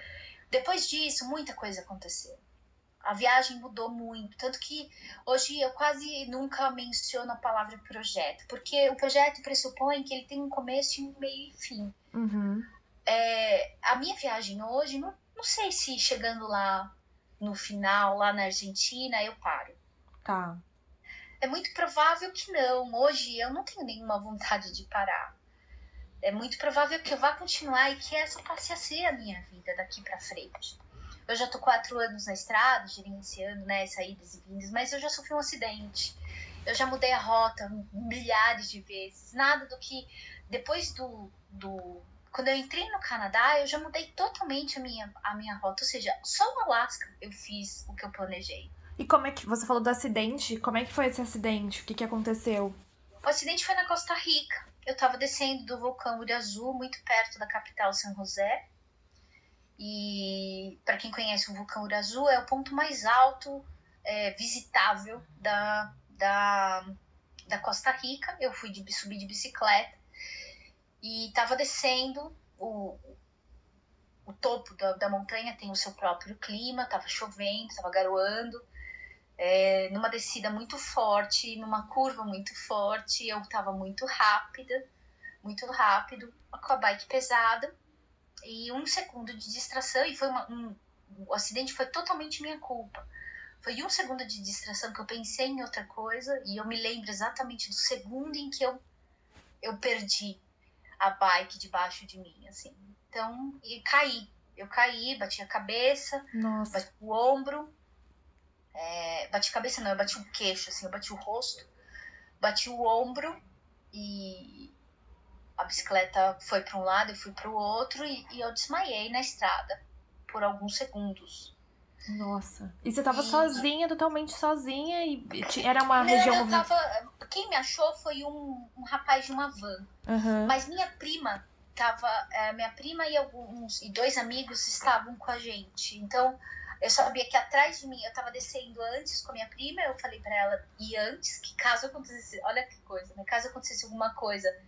Depois disso, muita coisa aconteceu. A viagem mudou muito, tanto que hoje eu quase nunca menciono a palavra projeto, porque o projeto pressupõe que ele tem um começo, um meio e fim. Uhum. É, a minha viagem hoje, não, não sei se chegando lá no final, lá na Argentina, eu paro. Tá. É muito provável que não. Hoje eu não tenho nenhuma vontade de parar. É muito provável que eu vá continuar e que essa passe a ser a minha vida daqui pra frente. Eu já tô quatro anos na estrada, gerenciando, né, saídas e vindas, mas eu já sofri um acidente. Eu já mudei a rota milhares de vezes. Nada do que depois do, do quando eu entrei no Canadá, eu já mudei totalmente a minha, a minha rota. Ou seja, só no Alasca eu fiz o que eu planejei. E como é que você falou do acidente? Como é que foi esse acidente? O que, que aconteceu? O acidente foi na Costa Rica. Eu tava descendo do vulcão Uriazu, muito perto da capital São José. E para quem conhece o vulcão Uriazu, é o ponto mais alto é, visitável da, da, da Costa Rica. Eu fui de, subir de bicicleta e tava descendo. O, o topo da, da montanha tem o seu próprio clima, tava chovendo, tava garoando. É, numa descida muito forte, numa curva muito forte, eu tava muito rápida, muito rápido, com a bike pesada, e um segundo de distração, e foi uma, um, o acidente foi totalmente minha culpa. Foi um segundo de distração que eu pensei em outra coisa, e eu me lembro exatamente do segundo em que eu, eu perdi a bike debaixo de mim, assim. Então, e caí. Eu caí, bati a cabeça, Nossa. bati o ombro, é, bati a cabeça não, eu bati o queixo, assim, eu bati o rosto, bati o ombro e a bicicleta foi para um lado, eu fui para o outro e, e, eu desmaiei na estrada por alguns segundos. Nossa. E você tava e... sozinha, totalmente sozinha e era uma não, região eu tava, Quem me achou foi um, um rapaz de uma van. Uhum. Mas minha prima tava, é, minha prima e alguns e dois amigos estavam com a gente. Então eu sabia que atrás de mim, eu tava descendo antes com a minha prima, eu falei para ela ir antes, que caso acontecesse, olha que coisa, né? Caso acontecesse alguma coisa,